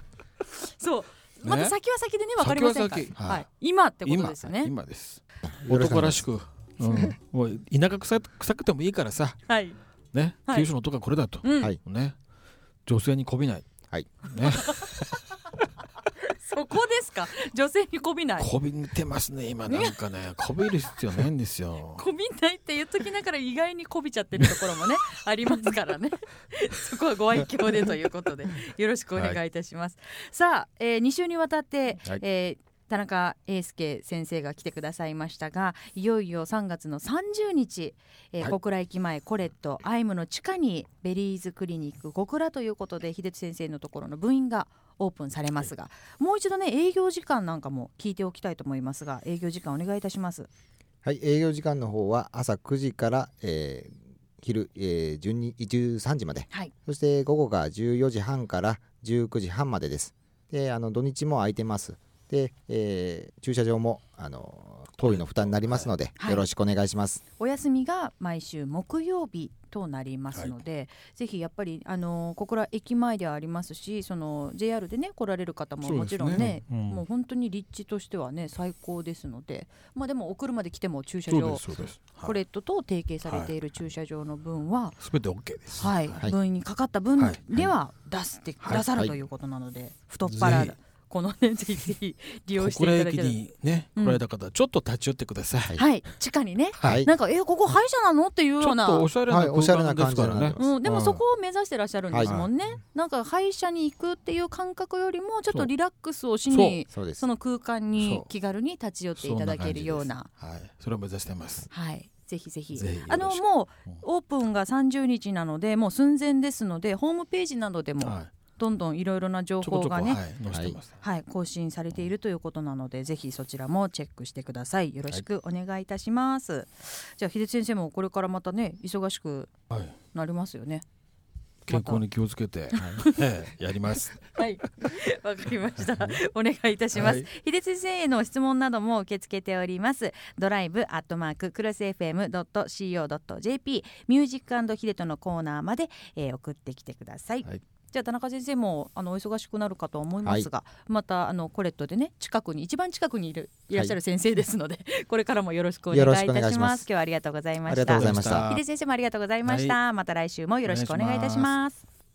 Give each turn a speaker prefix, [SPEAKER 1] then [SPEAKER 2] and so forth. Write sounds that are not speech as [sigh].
[SPEAKER 1] そうまた先は先でねわかりませんか
[SPEAKER 2] 先は
[SPEAKER 1] ら、
[SPEAKER 2] 先
[SPEAKER 1] は
[SPEAKER 2] はいい、
[SPEAKER 1] 今ってことですよ
[SPEAKER 2] 今
[SPEAKER 1] ね
[SPEAKER 2] 今です
[SPEAKER 3] よろしく
[SPEAKER 2] 男
[SPEAKER 3] お願
[SPEAKER 2] ら
[SPEAKER 3] いし
[SPEAKER 2] しく、うん、 [laughs] もう田舎臭く臭くてもいいからさ
[SPEAKER 1] はい
[SPEAKER 2] ね、
[SPEAKER 1] はい
[SPEAKER 2] 九州の男はこれだと、
[SPEAKER 1] うん、
[SPEAKER 3] はい
[SPEAKER 2] ね女性にこびない、
[SPEAKER 3] はい
[SPEAKER 2] ね、
[SPEAKER 1] そこですか女性にこびない
[SPEAKER 2] こびてますね今なんかねこびる必要ないんです
[SPEAKER 1] [laughs]
[SPEAKER 2] よ
[SPEAKER 1] こびないって言っときながら意外にこびちゃってるところ
[SPEAKER 2] [laughs]
[SPEAKER 1] もねありますからね [laughs] そこはご愛嬌でということでよろしくお願いいたします、さあ、え2週にわたって、
[SPEAKER 2] はい
[SPEAKER 1] えー田中英介先生が来てくださいましたがいよいよ3月の30日、えー
[SPEAKER 2] はい
[SPEAKER 1] 小倉駅前コレットアイムの地下にベリーズクリニック小倉ということで秀津先生のところの部員がオープンされますが、もう一度ね営業時間なんかも聞いておきたいと思いますが営業時間お願いいたします。
[SPEAKER 3] はい、営業時間の方は朝9時から、えー昼、えー、12 13時まで、
[SPEAKER 1] はい
[SPEAKER 3] そして午後が14時半から19時半までです。で、あの土日も空いてます。で、えー駐車場もあの当院の負担になりますので、
[SPEAKER 1] はい
[SPEAKER 3] よろしくお願いします。
[SPEAKER 1] お休みが毎週木曜日となりますので、ぜひやっぱりあの小倉駅前ではありますしその JR でね来られる方ももちろんね
[SPEAKER 2] そうですねうん
[SPEAKER 1] もう本当に立地としてはね最高ですので、まあ、でもお車で来ても駐車
[SPEAKER 2] そう
[SPEAKER 1] 場
[SPEAKER 2] ですそうです、はい、
[SPEAKER 1] コレットと提携されている駐車場の分は、
[SPEAKER 2] 全て OK です
[SPEAKER 1] はい
[SPEAKER 3] はい
[SPEAKER 1] 分にかかった分
[SPEAKER 2] はい
[SPEAKER 1] では出すって、
[SPEAKER 3] はい
[SPEAKER 1] 出さるということなので、太っ腹
[SPEAKER 2] ぜひ
[SPEAKER 1] このねぜひぜひ利用してい
[SPEAKER 2] 小倉
[SPEAKER 1] ただ
[SPEAKER 2] 駅
[SPEAKER 1] ける
[SPEAKER 2] にね
[SPEAKER 1] うん
[SPEAKER 2] 来られた方、ちょっと立ち寄ってください、
[SPEAKER 1] はい地下にね
[SPEAKER 3] はい、
[SPEAKER 1] なんかえここ歯医者なのっていう
[SPEAKER 2] ち
[SPEAKER 1] よ
[SPEAKER 2] ょ
[SPEAKER 1] う
[SPEAKER 2] っ
[SPEAKER 1] な
[SPEAKER 2] とおしゃれな
[SPEAKER 3] はいおしゃ
[SPEAKER 2] 空
[SPEAKER 3] れな
[SPEAKER 2] 間で
[SPEAKER 3] 感
[SPEAKER 2] す
[SPEAKER 3] じ
[SPEAKER 2] から
[SPEAKER 3] にな
[SPEAKER 2] ね
[SPEAKER 3] って、ます
[SPEAKER 1] うん、でも
[SPEAKER 2] はい
[SPEAKER 1] そこを目指してらっしゃるんですもんね、なんか歯医者に行くっていう感覚よりもちょっとリラックスをしに
[SPEAKER 3] そうで
[SPEAKER 1] そ
[SPEAKER 3] す。
[SPEAKER 1] の空間に
[SPEAKER 2] そう
[SPEAKER 1] 気軽に立ち寄っていただけるような
[SPEAKER 2] はい、それを目指してます
[SPEAKER 1] はいぜひぜひ
[SPEAKER 2] ぜひよろしく
[SPEAKER 1] あのもう
[SPEAKER 2] うん
[SPEAKER 1] オープンが30日なのでもう寸前ですのでホームページなどでも
[SPEAKER 2] は
[SPEAKER 1] どんどんいろいろな情
[SPEAKER 2] い、ちょこ
[SPEAKER 1] 報
[SPEAKER 2] ちょこ、
[SPEAKER 1] が
[SPEAKER 2] はい
[SPEAKER 1] ね、
[SPEAKER 2] 載せてます、
[SPEAKER 1] はい、更新されているということなのでぜひそちらもチェックしてくださいよろしくお願いいたします、じゃあ秀津先生もこれからまたね忙しく
[SPEAKER 2] はい
[SPEAKER 1] なりますよね
[SPEAKER 2] 健康に気をつけて、 [laughs] ええやります。
[SPEAKER 1] はい、 [laughs] わかりました。お願いいたします。
[SPEAKER 2] はい
[SPEAKER 1] 秀津先生への質問なども受け付けております。ドライブアットマーククロス FM ドット CO ドット JP ミュージックアンドヒデトのコーナーまで、えー、送ってきてください。
[SPEAKER 3] はい
[SPEAKER 1] じゃあ田中先生もあのお忙しくなるかと思いますが、またあのコレットでね近くに一番近くにいるいらっしゃる先生です
[SPEAKER 3] [laughs]
[SPEAKER 1] ので、これからもよろしくお願いいたし
[SPEAKER 3] よろしくお願
[SPEAKER 1] ま
[SPEAKER 3] い
[SPEAKER 1] す
[SPEAKER 3] します
[SPEAKER 1] 今日はありがとうございま
[SPEAKER 3] あり
[SPEAKER 1] し
[SPEAKER 3] がとう
[SPEAKER 1] た
[SPEAKER 3] ございました
[SPEAKER 1] 秀津先生もありがとうございました、また来週もよろしくお願いいたします